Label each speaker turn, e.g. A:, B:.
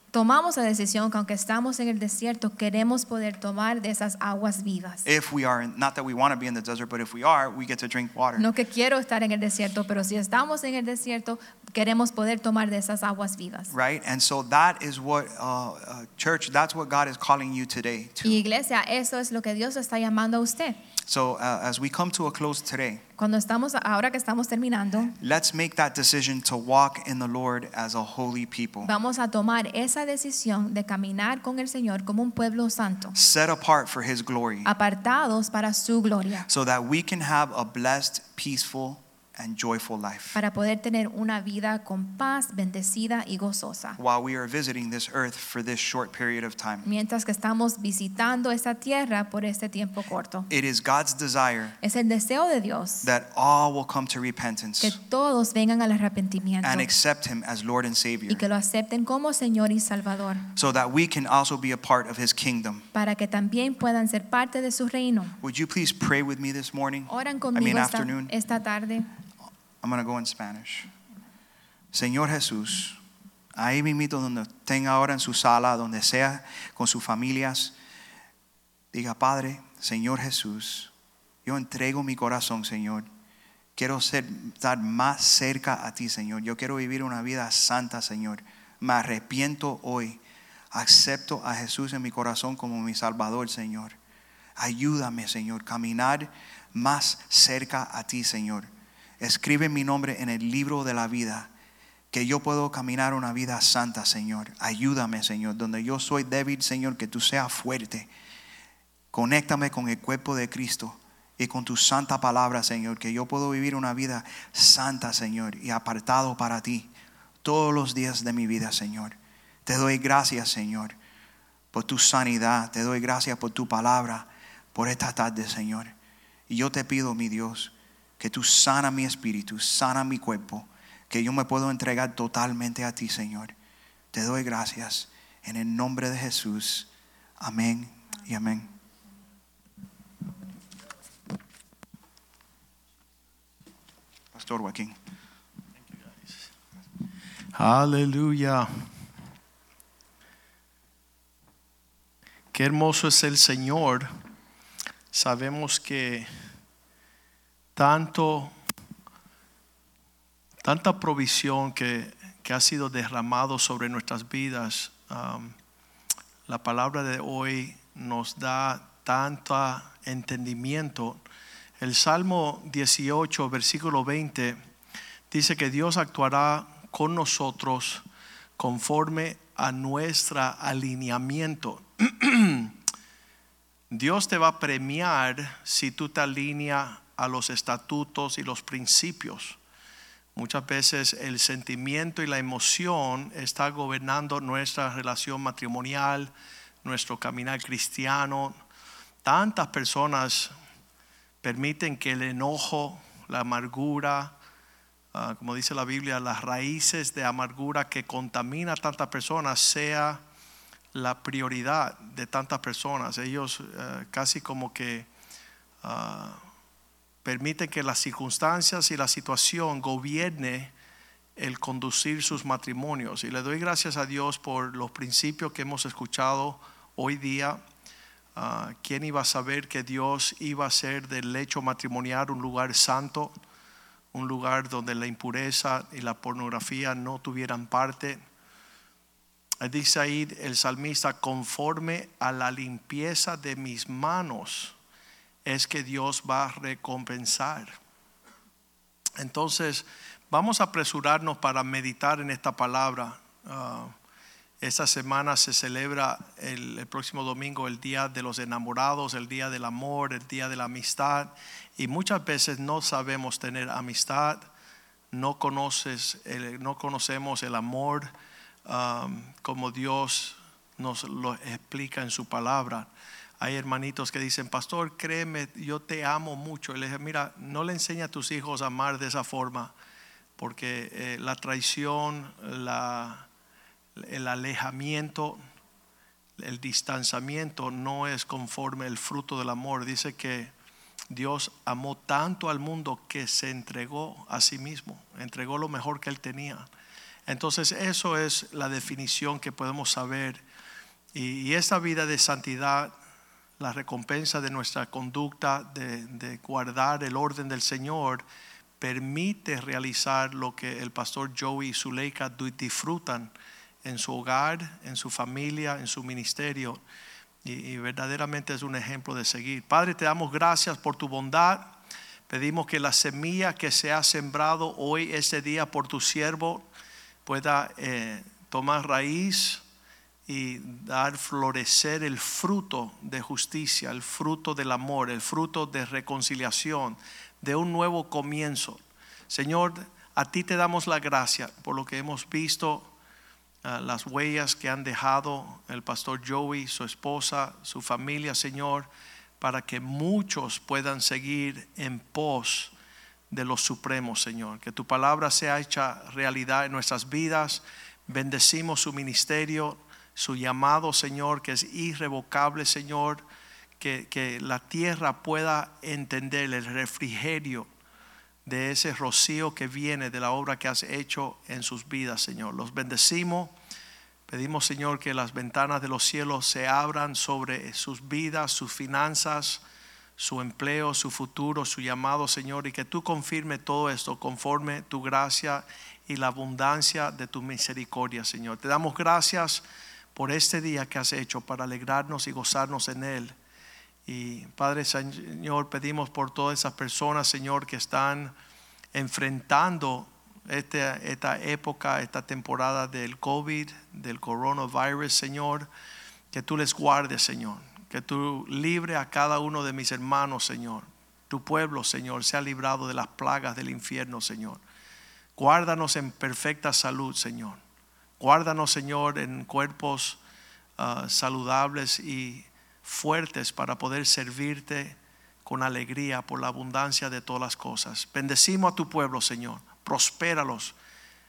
A: Tomamos la decisión que aunque estamos en el desierto, queremos poder tomar de esas aguas vivas.
B: If we are, in- not that we want to be in the desert, but if we are, we get to drink water.
A: No que quiero estar en el desierto, pero si estamos en el desierto, queremos poder tomar de esas aguas vivas.
B: Right? And so that is what, uh, uh, church, that's what God is calling you today to.
A: Y iglesia, eso es lo que Dios está llamando a usted.
B: So uh, as we come to a close today,
A: Cuando estamos, ahora que estamos terminando,
B: let's make that decision to walk in the Lord as a holy people,
A: vamos a tomar esa decisión de caminar con el Señor como un pueblo santo,
B: set apart for His glory,
A: apartados para su gloria,
B: so that we can have a blessed, peaceful, and joyful life
A: para poder tener una vida con paz, bendecida y gozosa.
B: while we are visiting this earth for this short period of time.
A: Mientras que estamos visitando esta tierra por este tiempo corto.
B: It is God's desire
A: Es el deseo de Dios
B: that all will come to
A: que
B: repentance
A: todos vengan al arrepentimiento
B: and accept Him as Lord and Savior,
A: y que lo acepten como Señor y Salvador,
B: so that we can also be a part of His kingdom.
A: para que también puedan ser parte de su reino.
B: Would you please pray with me this morning?
A: Oran conmigo esta,
B: afternoon.
A: esta tarde.
B: I'm going to go in Spanish. Señor Jesús, ahí mismito donde estén ahora en su sala, donde sea, con sus familias, diga, Padre, Señor Jesús, yo entrego mi corazón, Señor. Quiero ser, estar más cerca a ti, Señor. Yo quiero vivir una vida santa, Señor. Me arrepiento hoy. Acepto a Jesús en mi corazón como mi Salvador, Señor. Ayúdame, Señor, caminar más cerca a ti, Señor. Escribe mi nombre en el libro de la vida, que yo puedo caminar una vida santa, Señor. Ayúdame, Señor, donde yo soy débil, Señor, que tú seas fuerte. Conéctame con el cuerpo de Cristo y con tu santa palabra, Señor, que yo puedo vivir una vida santa, Señor, y apartado para ti todos los días de mi vida, Señor. Te doy gracias, Señor, por tu sanidad. Te doy gracias por tu palabra, por esta tarde, Señor. Y yo te pido, mi Dios, que tú sana mi espíritu, sana mi cuerpo, que yo me puedo entregar totalmente a ti, Señor. Te doy gracias en el nombre de Jesús. Amén y amén. Pastor Joaquín.
C: Aleluya. Qué hermoso es el Señor. Sabemos que tanto, tanta provisión que, que ha sido derramado sobre nuestras vidas. um, la palabra de hoy nos da tanto entendimiento. El Salmo 18, versículo 20 dice que Dios actuará con nosotros conforme a nuestro alineamiento. Dios te va a premiar si tú te alineas a los estatutos y los principios. Muchas veces el sentimiento y la emoción está gobernando nuestra relación matrimonial, nuestro caminar cristiano. Tantas personas permiten que el enojo, la amargura, ah, como dice la Biblia, las raíces de amargura que contamina a tantas personas sea la prioridad de tantas personas. Ellos eh, casi como que ah, permiten que las circunstancias y la situación gobierne el conducir sus matrimonios. Y le doy gracias a Dios por los principios que hemos escuchado hoy día. Ah, ¿Quién iba a saber que Dios iba a hacer del lecho matrimonial un lugar santo? un lugar donde la impureza y la pornografía no tuvieran parte. Dice ahí el salmista, conforme a la limpieza de mis manos es que Dios va a recompensar. Entonces, vamos a apresurarnos para meditar en esta palabra. Ah, esta semana se celebra el, el próximo domingo el Día de los Enamorados, el Día del Amor, el Día de la Amistad. Y muchas veces no sabemos tener amistad, no, conoces el- no conocemos el amor um, como Dios nos lo explica en su palabra. Hay hermanitos que dicen, pastor, créeme, yo te amo mucho. Y le dije, mira, no le enseña a tus hijos a amar de esa forma, porque eh, la traición, la, el alejamiento, el distanciamiento no es conforme el fruto del amor. Dice que Dios amó tanto al mundo que se entregó a sí mismo, entregó lo mejor que él tenía. Entonces eso es la definición que podemos saber. Y, y esta vida de santidad, la recompensa de nuestra conducta, de, de guardar el orden del Señor, permite realizar lo que el pastor Joey y Zuleika du- disfrutan en su hogar, en su familia, en su ministerio. Y, y verdaderamente es un ejemplo de seguir. Padre, te damos gracias por tu bondad. Pedimos que la semilla que se ha sembrado hoy, este día, por tu siervo, pueda eh, tomar raíz y dar florecer el fruto de justicia, el fruto del amor, el fruto de reconciliación, de un nuevo comienzo. Señor, a ti te damos la gracia por lo que hemos visto, ah, las huellas que han dejado el pastor Joey, su esposa, su familia, Señor, para que muchos puedan seguir en pos de los supremos, Señor. Que tu palabra sea hecha realidad en nuestras vidas. Bendecimos su ministerio, su llamado, Señor, que es irrevocable, Señor. Que, que la tierra pueda entender el refrigerio de ese rocío que viene de la obra que has hecho en sus vidas, Señor. Los bendecimos. Pedimos, Señor, que las ventanas de los cielos se abran sobre sus vidas, sus finanzas, su empleo, su futuro, su llamado, Señor, y que tú confirme todo esto conforme tu gracia y la abundancia de tu misericordia, Señor. Te damos gracias por este día que has hecho para alegrarnos y gozarnos en él. Y Padre Señor, pedimos por todas esas personas, Señor, que están enfrentando esta, esta época, esta temporada del COVID, del coronavirus, Señor, que tú les guardes, Señor, que tú libre a cada uno de mis hermanos, Señor. Tu pueblo, Señor, se ha librado de las plagas del infierno, Señor. Guárdanos en perfecta salud, Señor. Guárdanos, Señor, en cuerpos ah, saludables y fuertes para poder servirte con alegría por la abundancia de todas las cosas. Bendecimos a tu pueblo, Señor. Prospéralos